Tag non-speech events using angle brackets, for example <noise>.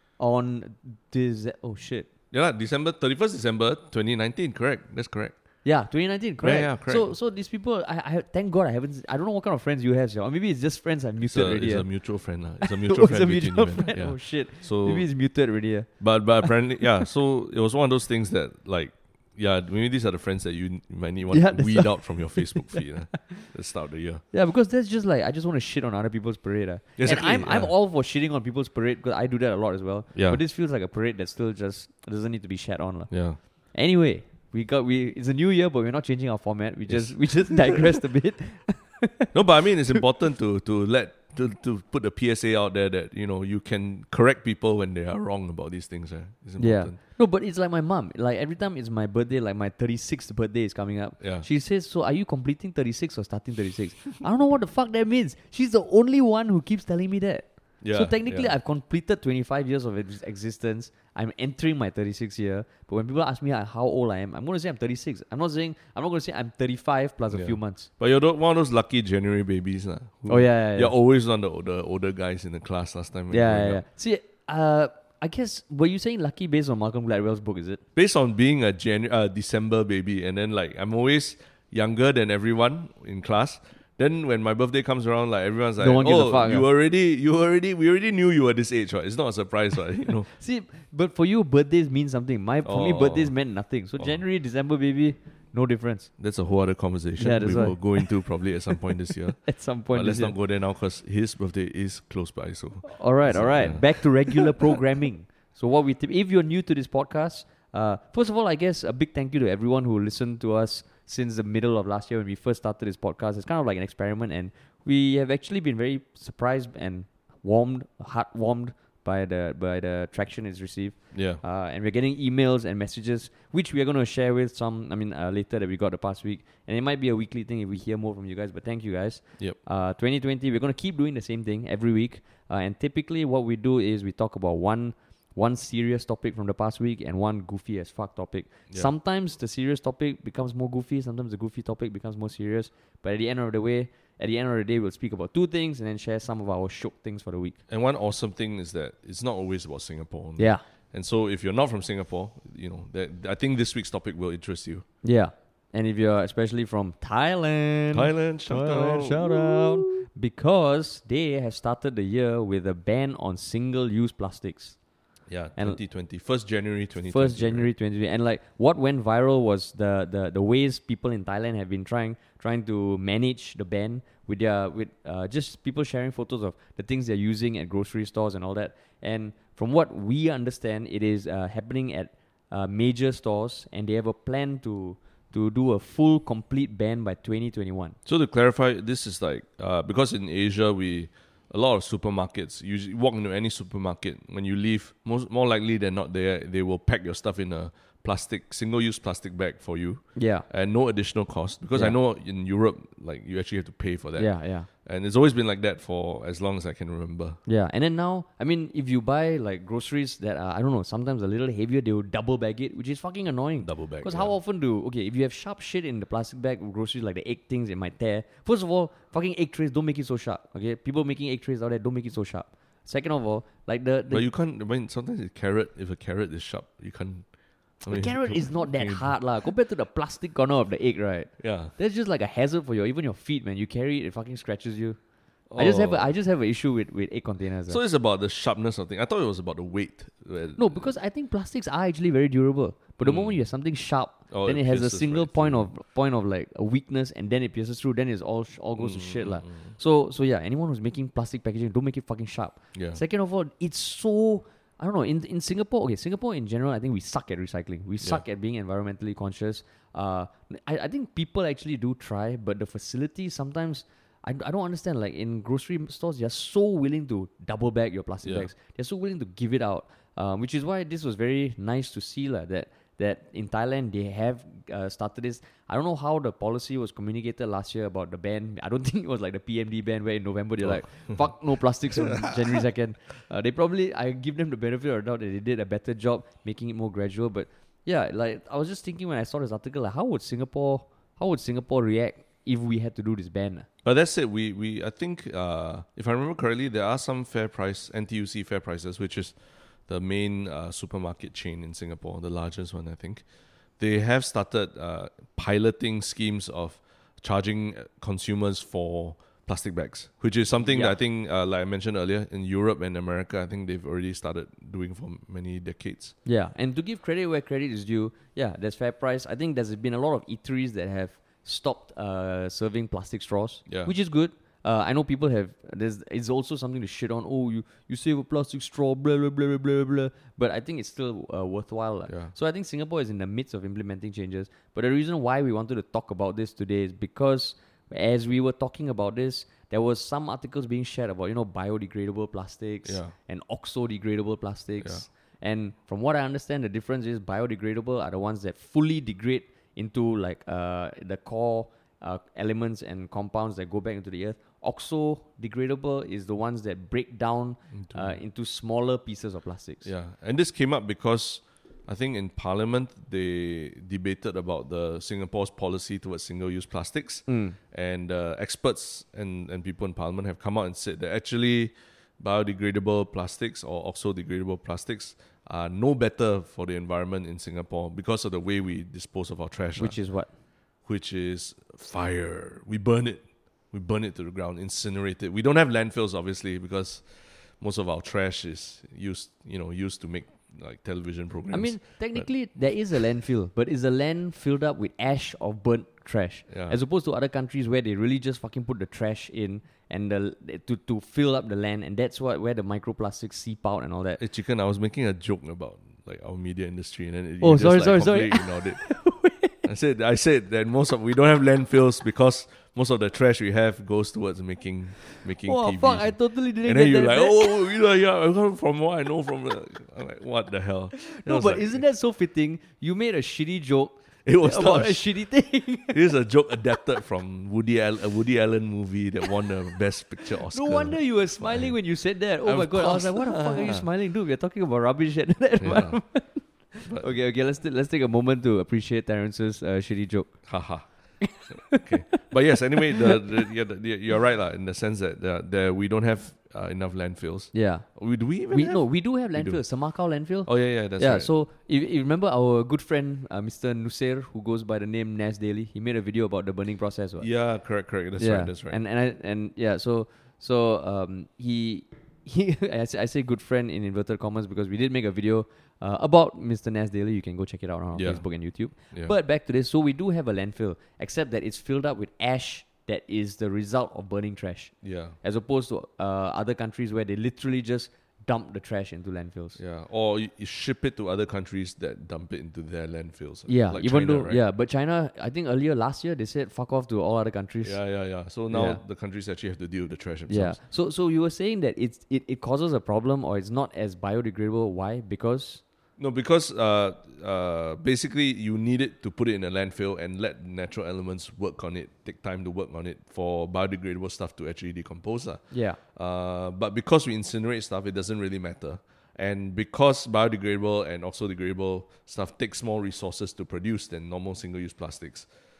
on this. Oh shit. Yeah, lah, December thirty first December twenty nineteen. Correct. That's correct. Yeah, 2019, correct. yeah, correct. So, so these people, I, I thank God I haven't. I don't know what kind of friends you have, so or maybe it's just friends I It's, muted a, already. it's yeah. a mutual friend. lah. <laughs> It's a Oh, mutual it's friend. a between mutual you and- friend. yeah. Oh shit! So maybe it's muted already. Yeah. But but apparently, yeah. So it was one of those things that like, yeah. Maybe these are the friends that you n- might need want Yeah, to that's weed out from your Facebook feed. eh, <laughs> at the start of the year. Yeah, because that's just like I just want to shit on other people's parade. ah. Exactly, and I'm I'm yeah. all for shitting on people's parade because I do that a lot as well. Yeah. But this feels like a parade that still just doesn't need to be shat on. lah. Yeah. Anyway, we got we it's a new year, but we're not changing our format. We just we <laughs> just digressed a bit. No, but I mean, it's important to to let to, to put the PSA out there that you know you can correct people when they are wrong about these things. Eh? It's Yeah. important. No, but it's like my mom. Like every time it's my birthday, like my 36th birthday is coming up. Yeah. She says, So are you completing 36 or starting 36? I don't know what the fuck that means. She's the only one who keeps telling me that. Yeah, so technically, yeah. I've completed 25 years of ex- existence. I'm entering my 36 year. But when people ask me uh, how old I am, I'm going to say I'm 36. I'm not saying, I'm not going to say I'm 35 plus a Yeah. few months. But you're the- one of those lucky January babies, lah. who- Oh, yeah, yeah, yeah. You're always one of the older, older guys in the class last time. when Yeah, growing yeah, yeah. up. See, uh, I guess, were you saying lucky based on Malcolm Gladwell's book, is it? Based on being a Janu- uh, December baby, and then like I'm always younger than everyone in class. Then when my birthday comes around, like everyone's like, No one gives a "Oh, fuck, you ah." already, you already, we already knew you were this age, right? It's not a surprise, right? You <laughs> know, See, but for you, birthdays mean something. My for me, Oh. birthdays meant nothing. So January, December, baby, no difference that's a whole other conversation Yeah, that's we why. will go <laughs> into probably at some point this year. at some But point. let's this not year. go there now because his birthday is close by. So All right, So, all right. yeah. Back to regular programming. So what we tip, if you're new to this podcast, uh, first of all, I guess a big thank you to everyone who listened to us since the middle of last year when we first started this podcast. It's kind of like an experiment, and we have actually been very surprised and warmed, heart warmed by the by the traction it's received. yeah, uh, and we're getting emails and messages which we are going to share with some i mean uh, later that we got the past week and it might be a weekly thing if we hear more from you guys but thank you guys Yep. uh, 2020 we're going to keep doing the same thing every week uh, and typically what we do is we talk about one one serious topic from the past week and one goofy as fuck topic Yeah. sometimes the serious topic becomes more goofy sometimes the goofy topic becomes more serious but at the end of the way At the end of the day, we'll speak about two things and then share some of our shook things for the week. And one awesome thing is that it's not always about Singapore. only. Yeah. And so if you're not from Singapore, you know, that, I think this week's topic will interest you. Yeah. And if you're especially from Thailand, Thailand, shout Thailand, out. shout out. Because they have started the year with a ban on single use plastics. Yeah, And- 2020. 1st January 2020. First right? January 2020, and like what went viral was the, the the ways people in Thailand have been trying trying to manage the ban with their with uh, just people sharing photos of the things they're using at grocery stores and all that. And from what we understand, it is uh, happening at uh, major stores, and they have a plan to to do a full complete ban by 2021. So to clarify, this is like uh, because in Asia we a lot of supermarkets. You s- walk into any supermarket when you leave, most more likely than not, they they will pack your stuff in a plastic single-use plastic bag for you Yeah, and no additional cost because I Yeah. know in Europe like you actually have to pay for that. yeah, yeah. And it's always been like that for as long as I can remember. Yeah, and then now, I mean, if you buy like groceries that are, I don't know, sometimes a little heavier, they will double bag it, which is fucking annoying. Double bag, Because yeah. how often do, okay, if you have sharp shit in the plastic bag of groceries, like the egg things, it might tear. First of all, fucking egg trays, don't make it so sharp, okay? People making egg trays out there, don't make it so sharp. Second of all, like the, the But you can't. I mean, sometimes a carrot. If a carrot is sharp, you can't. I the <laughs> mean, carrot is not that you- hard, lah. compared to the plastic corner of the egg, right? Yeah. That's just like a hazard for your, even your feet, man. You carry it, it fucking scratches you. I just have Oh. a, I just have an issue with, with egg containers. ah. So it's about the sharpness of thing. I thought it was about the weight. where- No, because I think plastics are actually very durable. But the Mm. moment you have something sharp, Oh, then it it, has a pierces single right point through. of point of like a weakness, and then it pierces through. Then it's all sh- all goes to Mm, shit mm, lah. mm. So so yeah, anyone who's making plastic packaging, don't make it fucking sharp. Yeah. Second of all, it's so I don't know. In in Singapore, okay, Singapore in general, I think we suck at recycling. We suck at being environmentally conscious. Uh, I, I think people actually do try, but the facilities sometimes. I, I don't understand. Like in grocery stores, they're so willing to double bag your plastic Yeah. bags. They're so willing to give it out, um, which is why this was very nice to see lah. that that in Thailand they have uh, started this. I don't know how the policy was communicated last year about the ban. I don't <laughs> think it was like the PMD ban where in November they're like, fuck no plastics on January 2nd. Uh, they probably, I give them the benefit of the doubt that they did a better job making it more gradual. But yeah, like I was just thinking when I saw this article, like how would Singapore, how would Singapore react if we had to do this ban? But that's it. We we I think uh, if I remember correctly, there are some fair price NTUC fair prices, which is the main uh, supermarket chain in Singapore, the largest one, I think. They have started uh, piloting schemes of charging uh, consumers for plastic bags, which is something Yeah. that I think, uh, like I mentioned earlier, in Europe and America, I think they've already started doing for many decades. Yeah, and to give credit where credit is due, yeah, there's fair price. I think there's been a lot of eateries that have stopped uh, serving plastic straws, Yeah. which is good. Uh, I know people have. There's it's also something to shit on. Oh, you you save a plastic straw, blah blah blah blah blah blah. But I think it's still uh, worthwhile. lah. Yeah. So I think Singapore is in the midst of implementing changes. But the reason why we wanted to talk about this today is because as we were talking about this, there was some articles being shared about you know biodegradable plastics Yeah. and oxo-degradable plastics. And from what I understand, the difference is biodegradable are the ones that fully degrade into like uh, the core uh, elements and compounds that go back into the earth. Oxo-degradable is the ones that break down into, uh, into smaller pieces of plastics. Yeah, and this came up because I think in Parliament they debated about the Singapore's policy towards single-use plastics, and uh, experts and and people in Parliament have come out and said that actually biodegradable plastics or oxo-degradable plastics are no better for the environment in Singapore because of the way we dispose of our trash, which, Which is what? which is fire. We burn it. We burn it to the ground, incinerate it. We don't have landfills, obviously, because most of our trash is used, you know, used to make like television programs. I mean, technically, there is a landfill, but is a land filled up with ash of burnt trash, Yeah. as opposed to other countries where they really just fucking put the trash in and the, to to fill up the land, and that's what where the microplastics seep out and all that. Hey, chicken. I was making a joke about like our media industry, and then it, you Oh, just, sorry, like, sorry, sorry. completely ignored it. <laughs> I said, I said that most of we don't have landfills because most of the trash we have goes towards making making Oh TVs. fuck! I totally didn't. and then get you're that. like, That- oh, yeah, yeah. I come From what I know, from uh, I'm like, what the hell? Then oh, I <laughs> no, was but like, isn't that so fitting? You made a shitty joke. <laughs> It was <laughs> not about a a shitty <laughs> thing. <laughs> It is a joke adapted from Woody Allen, a Woody Allen movie that won the Best Picture Oscar. no wonder you were smiling when you said that. Oh Of my god! I was course like, what the fuck are you lah. smiling, dude? We're talking about rubbish and <laughs> that. Yeah. But- Okay, okay. Let's t- let's take a moment to appreciate Terrence's uh, shitty joke. Haha. okay, but yes. Anyway, the, the, yeah, the, the- you're right lah. In the sense that uh, there we don't have uh, enough landfills. Yeah. We, do we even We have? no, we do have We do. landfill, Samakau landfill. Oh yeah, yeah. That's yeah, right. so if, if you remember our good friend uh, Mr. Nusair, who goes by the name Nas Daily, he made a video about the burning process. What? yeah, correct, correct. That's right. That's right. And and I, and yeah, so so um he he <laughs> I, say, I say good friend in inverted commas because we did make a video uh, about Mr. Nas Daily. You can go check it out on our Yeah. Facebook and YouTube. Yeah. But back to this, so we do have a landfill, except that it's filled up with ash that is the result of burning trash, yeah, as opposed to uh, other countries where they literally just dump the trash into landfills. yeah. Or you, you ship it to other countries that dump it into their landfills. Yeah, like even China, though right? yeah, but China, I think earlier last year they said fuck off to all other countries. Yeah, yeah, yeah. So now Yeah. the countries actually have to deal with the trash Yeah. themselves. So so you were saying that it's it, it causes a problem or it's not as biodegradable. Why? Because No, because uh, uh, basically you need it to put it in a landfill and let natural elements work on it, take time to work on it for biodegradable stuff to actually decompose. lah. yeah. Uh, but because we incinerate stuff, it doesn't really matter. And because biodegradable and also degradable stuff takes more resources to produce than normal single use plastics.